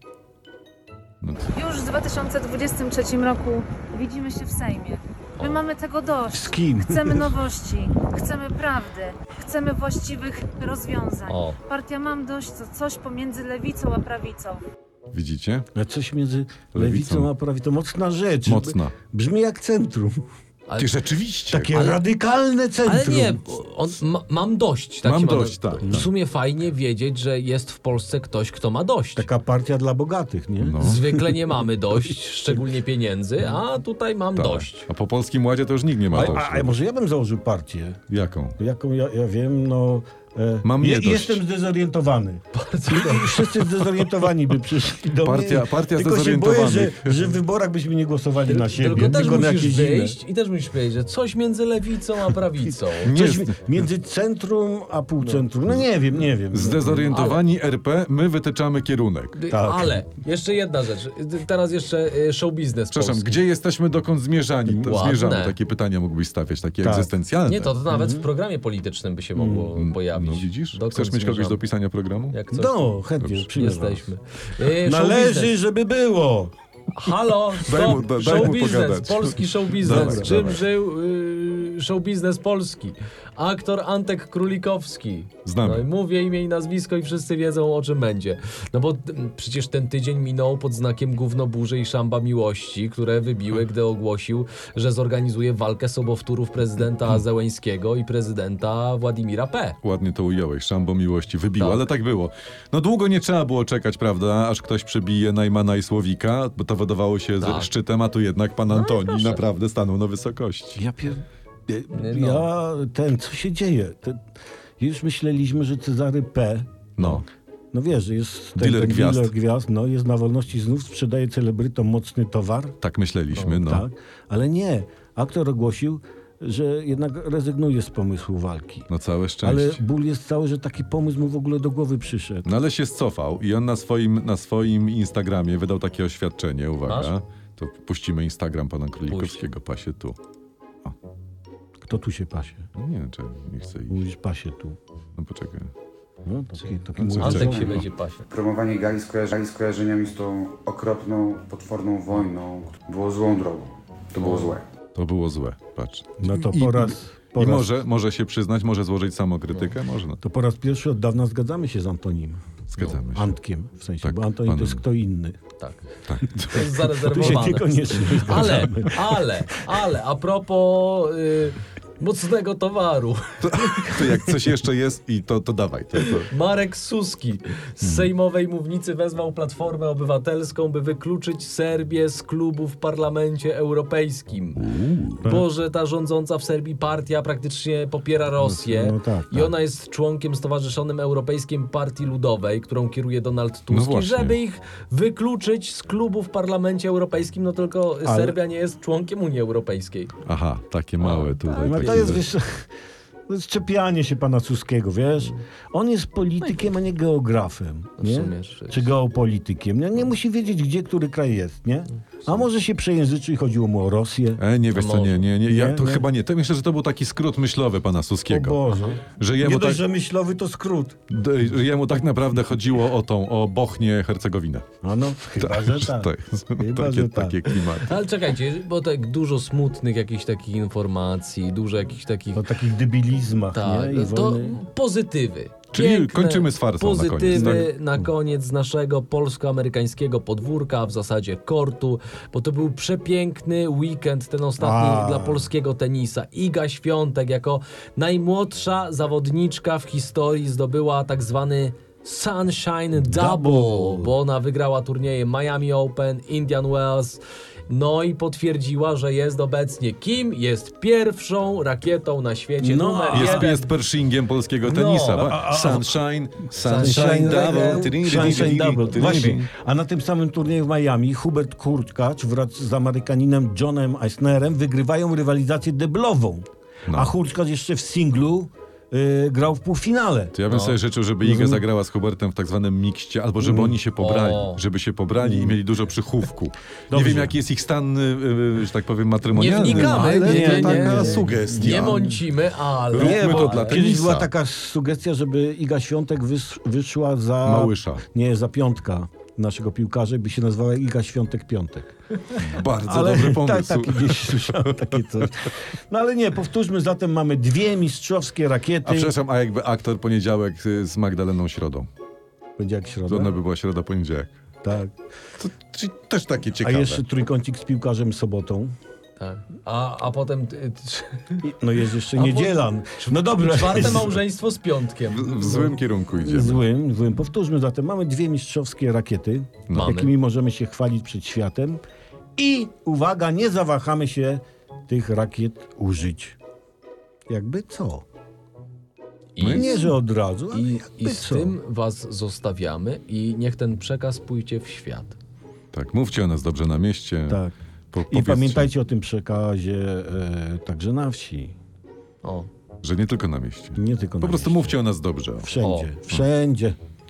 No, co? Już w 2023 roku widzimy się w Sejmie. My mamy tego Z dość. kim? Chcemy nowości, chcemy prawdy, chcemy właściwych rozwiązań. O. Partia Mam Dość to coś pomiędzy lewicą a prawicą. Widzicie? No Coś między lewicą, Lewicą. a prawicą. Mocna rzecz. Mocna. Brzmi jak centrum. Ty rzeczywiście. Takie radykalne centrum. Ale nie, on, ma, mam dość. Tak Mam się ma- dość, tak, W tak. sumie fajnie wiedzieć, że jest w Polsce ktoś, kto ma dość. Tak. Taka partia dla bogatych, nie? No. Zwykle nie mamy dość, szczególnie pieniędzy, a tutaj mam Tak. dość. A po polskim ładzie to już nikt nie ma A, dość. no. a, a może ja bym założył partię, Jaką? jaką ja, ja wiem, no... E, Mam je, nie dość. Jestem zdezorientowany. I- i Wszyscy zdezorientowani by przyszli do Partia- mnie. partia Tylko się boję, że, zdezorientowanych. że w wyborach byśmy nie głosowali na siebie, Tylko też na musisz jakieś inne. wyjść i też musisz powiedzieć, że coś między lewicą a prawicą. Nie Coś jest- między centrum a półcentrum. No nie wiem, nie wiem. Zdezorientowani RP, my wytyczamy kierunek. Tak. Ale jeszcze jedna rzecz. Teraz jeszcze y, show biznes. Przepraszam, polski. gdzie jesteśmy, dokąd zmierzani? To Ładne. zmierzamy. Takie pytania mógłbyś stawiać, takie Tak. egzystencjalne. Nie, to, to nawet w programie politycznym by się mogło pojawić. Mhm. No widzisz? Dokąd Chcesz mieć kogoś zmierzamy? do pisania programu? Jak coś, No, chętnie, Dobrze. przyjmę. jesteśmy. Y, show Należy, biznes. żeby było. Halo, Daj mu- stop, da- daj show mu biznes, pogadać. polski show biznes. Dawaj, Czym dawaj. żył y, show biznes polski? Aktor Antek Królikowski. Znamy. No i mówię imię i nazwisko i wszyscy wiedzą o czym będzie. No bo mm, przecież ten tydzień minął pod znakiem gówno burzy i szamba miłości, które wybiły, gdy ogłosił, że zorganizuje walkę sobowtórów prezydenta Zełeńskiego i prezydenta Władimira P. Ładnie to ująłeś, szambo miłości wybiło, Tak. ale tak było. No długo nie trzeba było czekać, prawda, aż ktoś przebije Najmana i Słowika, bo to wydawało się Tak. z szczytem, a tu jednak pan Antoni naprawdę stanął na wysokości. Ja pier... No. E, Ja ten, co się dzieje? Te, już myśleliśmy, że Cezary P. No, No wiesz, jest ten, Dealer ten gwiazd. dealer gwiazd, no jest na wolności znów, sprzedaje celebrytom mocny towar, tak myśleliśmy, no. tak? Ale nie, aktor ogłosił, że jednak rezygnuje z pomysłu walki. No całe szczęście. Ale ból jest cały, że taki pomysł mu w ogóle do głowy przyszedł. No ale się scofał i on na swoim, na swoim Instagramie wydał takie oświadczenie, uwaga. Masz? To puścimy Instagram pana Królikowskiego, pasie tu. Kto tu się pasie? No Nie wiem, czy nie chcę iść. Mówisz pasie tu. No poczekaj. No, taki, taki Antek mój- Antek Czekaj, się no. będzie pasie. Promowanie gali skojarzeń, skojarzeniami z tą okropną, potworną wojną było złą drogą. To było złe. To było złe, patrz. No to I- po raz... Po I raz może, może się przyznać, może złożyć samokrytykę, no można. To po raz pierwszy od dawna zgadzamy się z Antonim. Zgadzamy się. Antkiem w sensie, Tak, bo Antoni panem. to jest kto inny. Tak. Tak. To jest Tu się zarezerwowane. niekoniecznie Ale, ale, ale, a propos y, mocnego towaru. To, to jak coś jeszcze jest i to, to dawaj. To, to. Marek Suski Hmm. z sejmowej mównicy wezwał Platformę Obywatelską, by wykluczyć Serbię z klubu w Parlamencie Europejskim. Bo że ta rządząca w Serbii partia praktycznie popiera Rosję No tak, i tak. ona jest członkiem Stowarzyszonym Europejskim Partii Ludowej, którą kieruje Donald No Tusk. I właśnie. żeby ich wykluczyć z klubu w Parlamencie Europejskim, no tylko Ale- Serbia nie jest członkiem Unii Europejskiej. Aha, takie małe tutaj. No takie to jest, rzeczy. wiesz, to jest czepianie się pana Suskiego, wiesz? On jest politykiem, a nie geografem, nie? Rozumiesz, Czy geopolitykiem. Nie, nie musi wiedzieć, gdzie który kraj jest, nie? A może się przejęzyczy i chodziło mu o Rosję? E, nie wiesz co, nie, nie, nie. Ja Nie, to nie. chyba nie. To myślę, że to był taki skrót myślowy pana O Suskiego. Boże. Że Nie jemu, dość, tak, że myślowy to skrót. d- że jemu tak naprawdę chodziło o tą, o Bochnię Hercegowinę. A no, chyba, że tak. To jest, Chyba, takie, że tak. takie klimaty. Ale czekajcie, bo tak dużo smutnych jakichś takich informacji, dużo jakichś takich... O takich debilizmach, Tak, nie? I to wojny. pozytywy. Czyli Piękne, kończymy z farsą na koniec, tak? Pozytywy na koniec naszego polsko-amerykańskiego podwórka, w zasadzie kortu, bo to był przepiękny weekend, ten ostatni A. dla polskiego tenisa. Iga Świątek jako najmłodsza zawodniczka w historii zdobyła tak zwany Sunshine Double, Double. bo ona wygrała turnieje Miami Open, Indian Wells. No i potwierdziła, że jest obecnie kim? Jest pierwszą rakietą na świecie. No, numer Jest, jeden. jest Pershingiem polskiego No. tenisa. A, ba- Sunshine, Sunshine Sunshine Double. Double. Sunshine Double. Właśnie. A na tym samym turnieju w Miami Hubert Kurtkacz wraz z Amerykaninem Johnem Eisnerem wygrywają rywalizację deblową. No. A Kurtkacz jeszcze w singlu y, grał w półfinale. To ja bym sobie życzył, żeby Iga zagrała z Hubertem w tak zwanym mikście, albo Mm. żeby oni się pobrali, O. żeby się pobrali i mieli dużo przychówku. Nie Dobrze. wiem, jaki jest ich stan, y, y, że tak powiem, Nie matrymonialny. wnikamy, ale nie, nie, taka nie, sugestia. nie mącimy, ale... Róbmy to ale- dla tego. Kiedyś tenisa. była taka sugestia, żeby Iga Świątek wys- wyszła za... Małysza. Nie, za piątka naszego piłkarza, by się nazwała Iga Świątek Piątek. Bardzo dobry pomysł. Tak, tak, gdzieś słyszałem takie coś. No ale nie, powtórzmy, zatem mamy dwie mistrzowskie rakiety. A przepraszam, a jakby aktor poniedziałek y, z Magdaleną Środą. Będzie jak To środa. ona by była środa poniedziałek. Tak. To, czyli też takie A ciekawe. jeszcze trójkącik z piłkarzem sobotą. Tak. A, a potem y, t- No jest jeszcze A po- niedziela. No dobra. czwarte małżeństwo z piątkiem. W, w złym kierunku idziemy. Złym, złym. Powtórzmy zatem, mamy dwie mistrzowskie rakiety, Mamy. jakimi możemy się chwalić przed światem. I uwaga, nie zawahamy się tych rakiet użyć. Jakby co? I, Nie, że od razu, ale i, jakby I z co. tym was zostawiamy i niech ten przekaz pójdzie w świat. Tak, mówcie o nas dobrze na mieście. Tak. Po, I powiedzcie, pamiętajcie o tym przekazie e, także na wsi. O. że nie tylko na mieście. Nie tylko na Po prostu wsi. mówcie o nas dobrze. Wszędzie, O. wszędzie.